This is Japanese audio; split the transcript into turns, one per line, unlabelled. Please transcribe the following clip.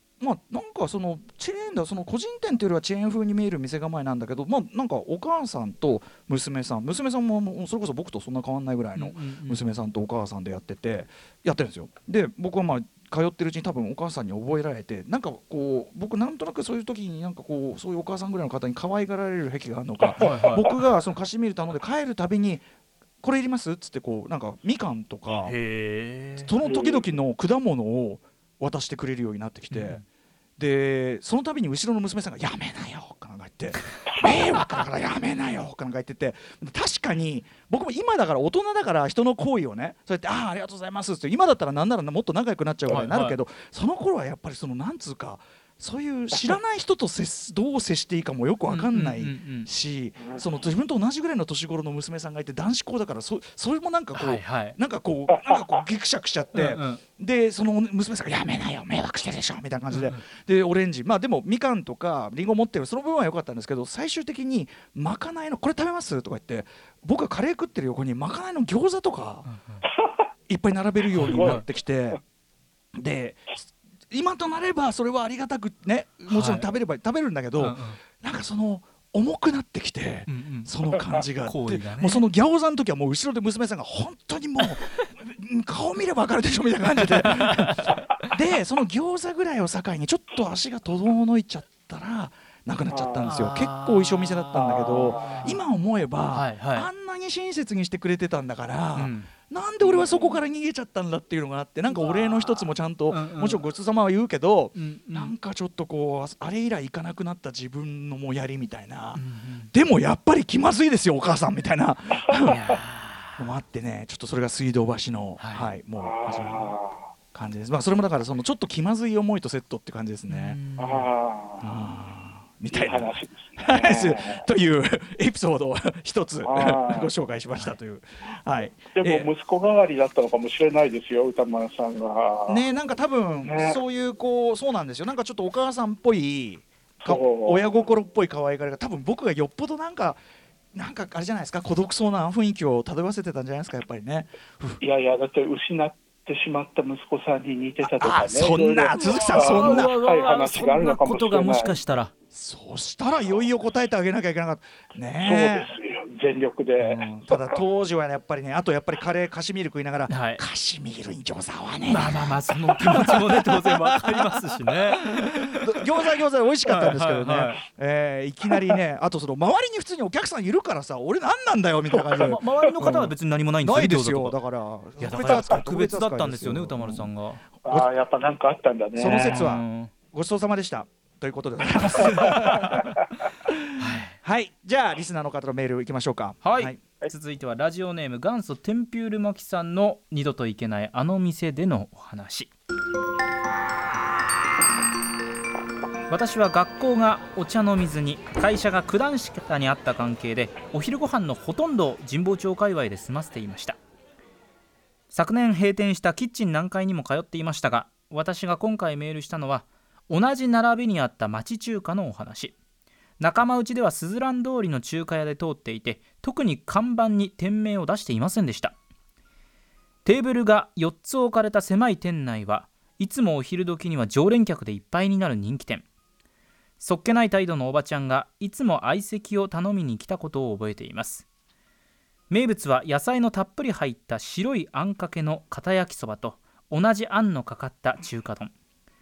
まあなんかそのチェーンだその個人店というよりはチェーン風に見える店構えなんだけどまあなんかお母さんと娘さん娘さんもそれこそ僕とそんな変わんないぐらいの娘さんとお母さんでやっててやってるんですよ。で僕はまあ通ってるうちに多分お母さんに覚えられてなんかこう僕なんとなくそういう時になんかこうそういうお母さんぐらいの方に可愛がられる癖があるのか僕がそのカシミール頼んで帰るたびにこれいりますっつってこうなんかみかんとかその時々の果物を渡してくれるようになってきて、
うん
でその度に後ろの娘さんが「やめなよ」かなんか言って「迷惑だからやめなよ」かなんか言ってて確かに僕も今だから大人だから人の行為をねそうやって「ああありがとうございます」って今だったらなんならもっと仲良くなっちゃうぐらいになるけど、その頃はやっぱりそのなんつうかそういう知らない人と接すどう接していいかもよくわかんない
うんうんうんうん。
し、その自分と同じぐらいの年頃の娘さんがいて男子校だからそそれもなんかこう、
はいはい。
なんかこうなんかこうギクシャクしちゃって、
うんうん。
でその娘さんが「やめなよ迷惑してるでしょ」みたいな感じで、でオレンジ。まあでもみかんとかりんご持ってる。その部分は良かったんですけど最終的にまかないの「これ食べます?」とか言って僕がカレー食ってる横にまかないの餃子とかいっぱい並べるようになってきて。で今となればそれはありがたくねもちろん食べれば、食べるんだけど、
うんうん。
なんかその重くなってきて、
うんうん。
その感じが
ね。
もうその餃子の時はもう後ろで娘さんが本当にもううん 顔見れば分かるでしょみたいな感じで。でその餃子ぐらいを境にちょっと足が整いちゃったらなくなっちゃったんですよ。結構美味しいお店だったんだけど今思えば、
はいはい。
あんなに親切にしてくれてたんだから、
うん
なんで俺はそこから逃げちゃったんだっていうのがあってなんかお礼の一つもちゃんと、
うんうん。
もちろんごちそうさまは言うけど、
うんうん。
なんかちょっとこうあれ以来行かなくなった自分のもやりみたいな、
うんうん。
でもやっぱり気まずいですよお母さんみたいな。もあってねちょっとそれが水道橋の、は
はいい
もう始まりの感じです、まあ、それもだからそのちょっと気まずい思いとセットって感じです
ー
ね。
うん。
ああ
みたいな。というエピソードを一つご紹介しましたという。はい、
で
え
も息子代わりだったのかもしれないですよ、歌丸さんが。
ねなんか多分、
ね。
そういうこうそうなんですよ。なんかちょっとお母さんっぽい親心っぽい可愛がりが多分僕がよっぽどなんかなんかあれじゃないですか。孤独そうな雰囲気を漂わせてたんじゃないですかやっぱりね。
いやいや、だって失ってしまった息子さんに似てたとかね。
あそんな鈴木さんそんな。
深い話があるのかもしれない。
そんなことがもしかしたら。
そしたらいよいよ答えてあげなきゃいけなかった。
そう
ね
ですよ、全力で。
え、うん。ただ当時はねやっぱりねあとやっぱりカレーカシミール食いながら、
はい。
カシミールに餃子はね、
まあまあまあその気持ちもね当然わかりますしね。
餃子は餃子で美味しかったんですけどね、
はいはいはい。
えーいきなりねあとその周りに普通にお客さんいるからさ俺何なんだよみたいな感じで。
ま周りの方は別に何もないんですよね
ないですよ。だから
いやだから特別だったんですよね
特
歌丸さんが。
ああ、やっぱなんかあったんだね。
その説は
うん。
ごちそうさまでした。ということでございます。はいじゃあリスナーの方のメールいきましょうか。
はい、続いてはラジオネーム元祖テンピュールマキさんの二度と行けないあの店でのお話。私は学校がお茶の水に会社が九段下にあった関係でお昼ご飯のほとんどを神保町界隈で済ませていました。昨年閉店したキッチン南海にも通っていましたが私が今回メールしたのは同じ並びにあった町中華のお話仲間内ではスズラン通りの中華屋で通っていて特に看板に店名を出していませんでした。テーブルが4つ置かれた狭い店内はいつもお昼時には常連客でいっぱいになる人気店。そっけない態度のおばちゃんがいつも相席を頼みに来たことを覚えています。名物は野菜のたっぷり入った白いあんかけの片焼きそばと同じあんのかかった中華丼。